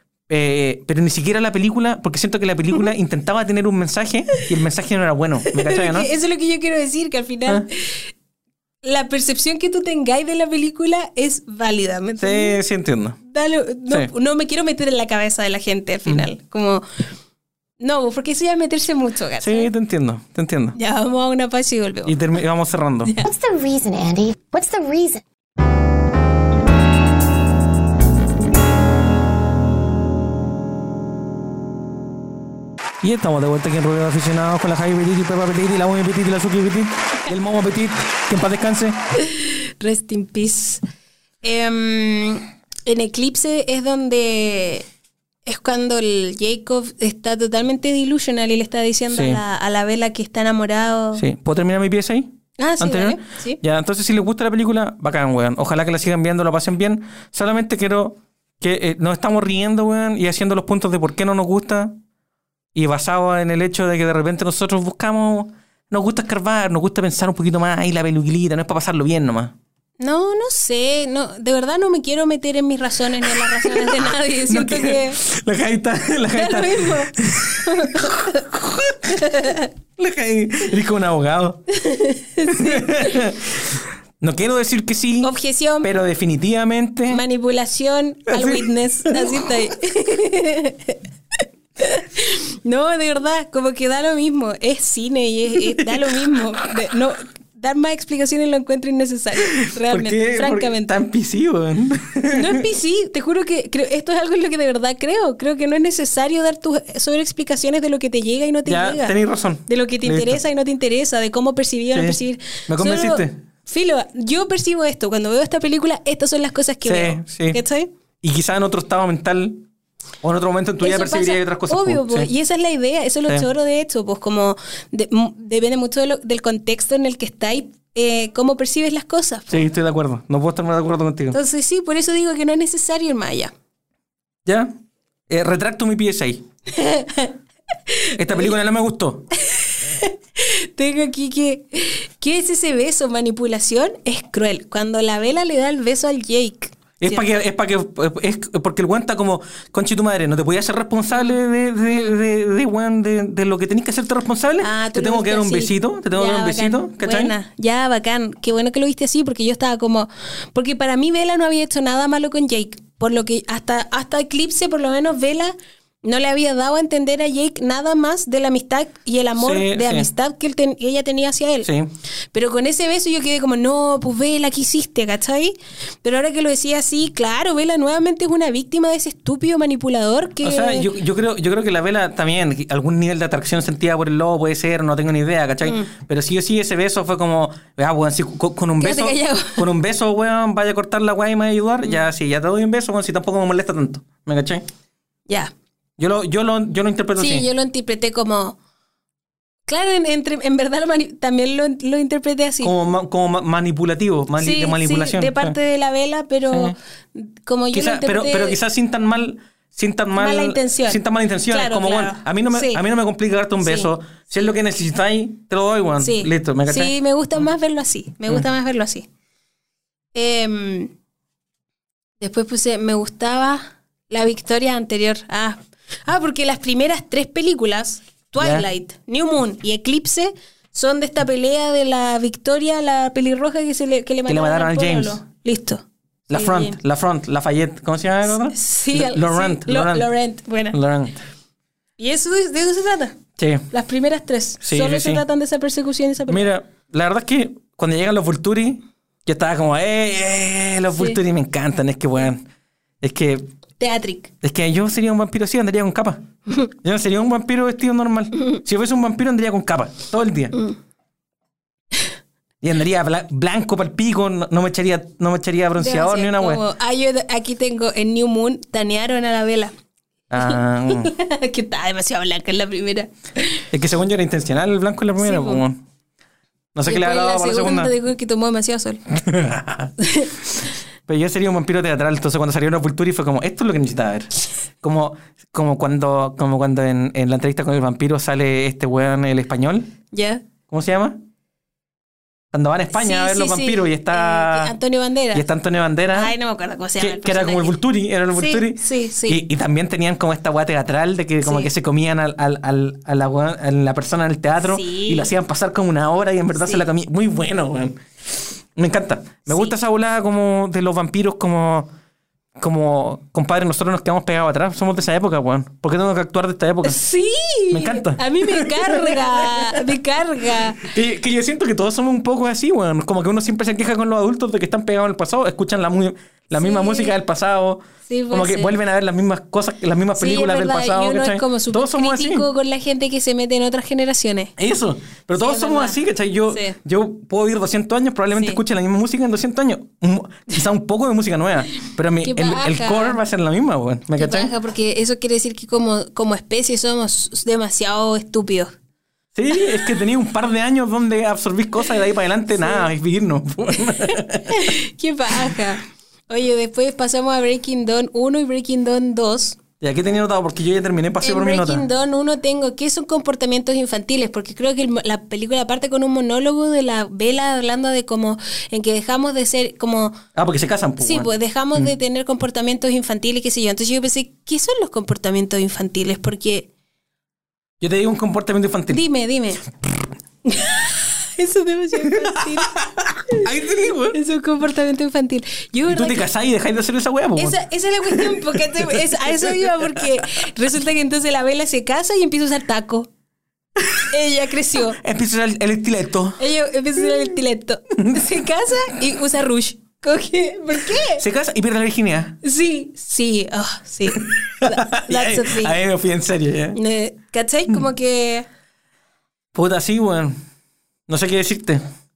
Eh, pero ni siquiera la película, porque siento que la película intentaba tener un mensaje y el mensaje no era bueno. ¿Me cachai, no? Ah, Que Eso es lo que yo quiero decir, que al final la percepción que tú tengáis de la película es válida. ¿me entendí? Sí, sí entiendo. Dale- no, Sí. Mm. no me quiero meter en la cabeza de la gente al final. Como, no, porque eso ya es meterse mucho, gato. Sí, te entiendo, te entiendo. Ya vamos a una pausa y volvemos. Y termi- vamos cerrando. What's the reason, Andy? What's the reason? Y estamos de vuelta aquí en Rubio de Aficionados con la Javi Petit y Pepa Petit y la Umi Petit y la Suki Petit y el Momo Petit. Que en paz descanse. Rest in peace. Em, en Eclipse es donde es cuando el Jacob está totalmente delusional y le está diciendo Sí. a, la, a la vela que está enamorado. Sí, ¿puedo terminar mi pieza ahí? Ah, sí, ¿Antes de- dale, sí. Ya, entonces si les gusta la película, bacán, weón. Ojalá que la sigan viendo, la pasen bien. Solamente quiero que eh, nos estamos riendo, weón, y haciendo los puntos de por qué no nos gusta. Y basado en el hecho de que de repente nosotros buscamos, nos gusta escarbar, nos gusta pensar un poquito más ahí la peluquilita, no es para pasarlo bien nomás. No, no sé. No, de verdad no me quiero meter en mis razones ni en las razones de nadie. Siento que La jaita, la da lo jaita. mismo. La Javi, Eres como un abogado. no quiero decir que sí, Objeción, pero definitivamente... manipulación al Así. witness. Así está ahí. No, de verdad, como que da lo mismo. Es cine y es, es- da lo mismo. De- no, dar más explicaciones lo encuentro innecesario. ¿Por qué? Realmente, ¿Por qué francamente. Tan PC, weón. No es PC, te juro que creo, esto es algo en lo que de verdad creo. Creo que no es necesario dar tus sobreexplicaciones de lo que te llega y no te Ya, llega. tenéis razón. De lo que te Listo. interesa y no te interesa, de cómo percibir o no Sí. percibir. Me convenciste. Solo- filo, yo percibo esto. Cuando veo esta película, estas son las cosas que Sí, veo. sí. ¿Cachai? Y quizás en otro estado mental o en otro momento en tu vida Eso percibirías pasa, otras cosas. Obvio, po. po, Sí. y esa es la idea, eso es lo Sí. choro de esto, pues como de- m- depende mucho de lo- del contexto en el que estáis, eh, cómo percibes las cosas. po. Sí, estoy de acuerdo. No puedo estar más de acuerdo contigo. Entonces sí, por eso digo que no es necesario ir más allá. ¿Ya? Eh, retracto mi PSA. Esta película no me gustó. Tengo aquí que. ¿Qué es ese beso? Manipulación es cruel. Cuando la vela le da el beso al Jake. Es Sí. para que, es para que, es porque el weón está como, conche tu madre, no te podías ser responsable de, de, de, de, weón, de- de lo que tenías que hacerte responsable. Ah, te tú lo tengo que viste dar un así. besito, te tengo que Ya, dar un bacán. besito, ¿cachai? Buena. Ya, bacán. Qué bueno que lo viste así, porque yo estaba como. Porque para mí Vela no había hecho nada malo con Jake. Por lo que hasta, hasta Eclipse, por lo menos Vela no le había dado a entender a Jake nada más de la amistad y el amor Sí, de sí. amistad que, él ten- que ella tenía hacia él. Sí. Pero con ese beso yo quedé como, no, pues Vela, ¿qué hiciste? ¿Cachai? Pero ahora que lo decía así, claro, Vela nuevamente es una víctima de ese estúpido manipulador que... O sea, yo, yo creo, yo creo que la vela también, algún nivel de atracción sentida por el lobo puede ser, no tengo ni idea, ¿cachai? Mm. Pero sí o sí, ese beso fue como, ah, weón, sí, con, con un Quédate beso, callado. Mm. con un beso, weón, vaya a cortar la weá y me va a ayudar, ya sí, ya te doy un beso, weón, si tampoco me molesta tanto, ¿me cachai? Ya. Yo lo, yo lo, yo lo interpreto Sí, así. yo lo interpreté como... Claro, en, entre- en verdad lo mani- también lo, lo interpreté así. Como, ma- como ma- manipulativo, mani- Sí, de sí, manipulación. de parte de la Vela, pero como yo Quizá- lo pero, interpreté... pero quizás sin tan mal sin tan mal Mala intención. sin tan mala intención Claro, como claro. bueno a mí no me Sí. a mí no me complica darte un Sí. beso si es lo que necesitáis te lo doy weón. Sí. listo me cachai? Sí, me gusta más verlo así. Me gusta más verlo así. Em, después puse, me gustaba la victoria anterior. Ah, ah, porque las primeras tres películas, Twilight, New Moon y Eclipse, son de esta pelea de la victoria, la pelirroja que, se le, que le Que le mataron mataron, al al James. pueblo. Listo. La Sí, Front, bien. La Front, Lafayette, ¿cómo se llama el otro? Sí, L- al- ¿Ah? Laurent, sí, Lo- Laurent. Laurent, buena. Laurent. Y eso es- de eso se trata. Sí. Las primeras tres. Sí, Solo sí, se sí. tratan de esa persecución y esa pelea. Mira, la verdad es que cuando llegan los Vulturi, yo estaba como, ¡eh! eh, Los Sí. Vulturi me encantan, es que weón. Es que, Teatric. es que yo sería un vampiro así, andaría con capa. Yo no sería un vampiro vestido normal. Si yo fuese un vampiro, andaría con capa todo el día. Y andaría bla- blanco para el pico, no, no me echaría, no me echaría bronceador ni una Demasiado weón. como, ah, yo de- aquí tengo en New Moon, tanearon a la vela. Ah, que estaba demasiado blanca en la primera. es que según yo era intencional el blanco en la primera. Sí, po. po, weón. No sé qué le Después, habrá dado por la segunda. dijo que tomó demasiado sol. Pero yo sería un vampiro teatral, entonces cuando salió una cultura y fue como, esto es lo que necesitaba ver. Como, como cuando, como cuando en, en la entrevista con el vampiro sale este weón, el español, ¿Ya? ¿cómo se llama? Cuando van a España Sí, a ver sí, los sí. vampiros y Eh, está. Antonio Bandera. y está Antonio Bandera. Ay, no me acuerdo cómo se llama. que, que era como el personaje. Vulturi, era el Sí, Vulturi. sí, sí. Y, y también tenían como esta weá teatral de que como Sí. que se comían al, al- al- a, la, weá- a la persona del teatro Sí. y la hacían pasar como una hora y en verdad Sí. se la comían. Muy bueno, weón. Me encanta. Me Sí. gusta esa volada como de los vampiros como... Como, compadre, nosotros nos quedamos pegados atrás. Somos de esa época, weón. ¿Por qué tengo que actuar de esta época? Sí. Me encanta. A mí me carga. me carga. Y que yo siento que todos somos un poco así, weón. Como que uno siempre se queja con los adultos de que están pegados al pasado, escuchan la, mu- la misma Sí. música del pasado. Sí, puede como que ser. vuelven a ver las mismas cosas, las mismas Sí, es películas del verdad. pasado. y uno ¿cachai? es como súper todos somos así. crítico con la gente que se mete en otras generaciones. Eso, pero Sí, todos es somos verdad. así, ¿cachai? Yo, Sí. yo puedo vivir 200 años, probablemente Sí. escuche la misma música en 200 años. Un- quizá un poco de música nueva, pero mi- Qué el, el paja. core va a ser la misma, weón. ¿Me Qué cachai? paja, porque eso quiere decir que como, como especie somos demasiado estúpidos. Sí, es que tenía un par de años donde absorbís cosas y de ahí para adelante nada, es vivirnos. Qué paja. Oye, después pasamos a Breaking Dawn 1 y Breaking Dawn 2. y aquí tenía notado porque yo ya terminé, pasé Ah, en por mi nota. Breaking Dawn 1 tengo que son comportamientos infantiles, porque creo que el mo- la película parte con un monólogo de la vela hablando de como en que dejamos de ser como Ah, porque se casan, pues. Sí, weón. pues dejamos de tener comportamientos infantiles, qué sé yo. Entonces yo pensé, ¿qué son los comportamientos infantiles? Porque, Yo te digo un comportamiento infantil. dime, dime. Eso es demasiado infantil. Ahí tenés, weón. Es un comportamiento infantil. Yo, Y tú ¿verdad te que- casás y dejáis de hacer esa weá, pues. Esa, weón. esa es la cuestión, porque te- es- a eso iba, porque resulta que entonces la vela se casa y empieza a usar taco. Ella creció. Empieza el, el estileto. Ella empieza a usar el tileto. Se casa y usa rush. Como que, ¿Por qué? Se casa y pierde la virginidad. Sí, sí, ah, sí. That- That's a Ahí- thing. Ahí me fui en serio, ya. Eh, ¿Cachai? Como que. Puta, sí, weón. No sé qué decirte.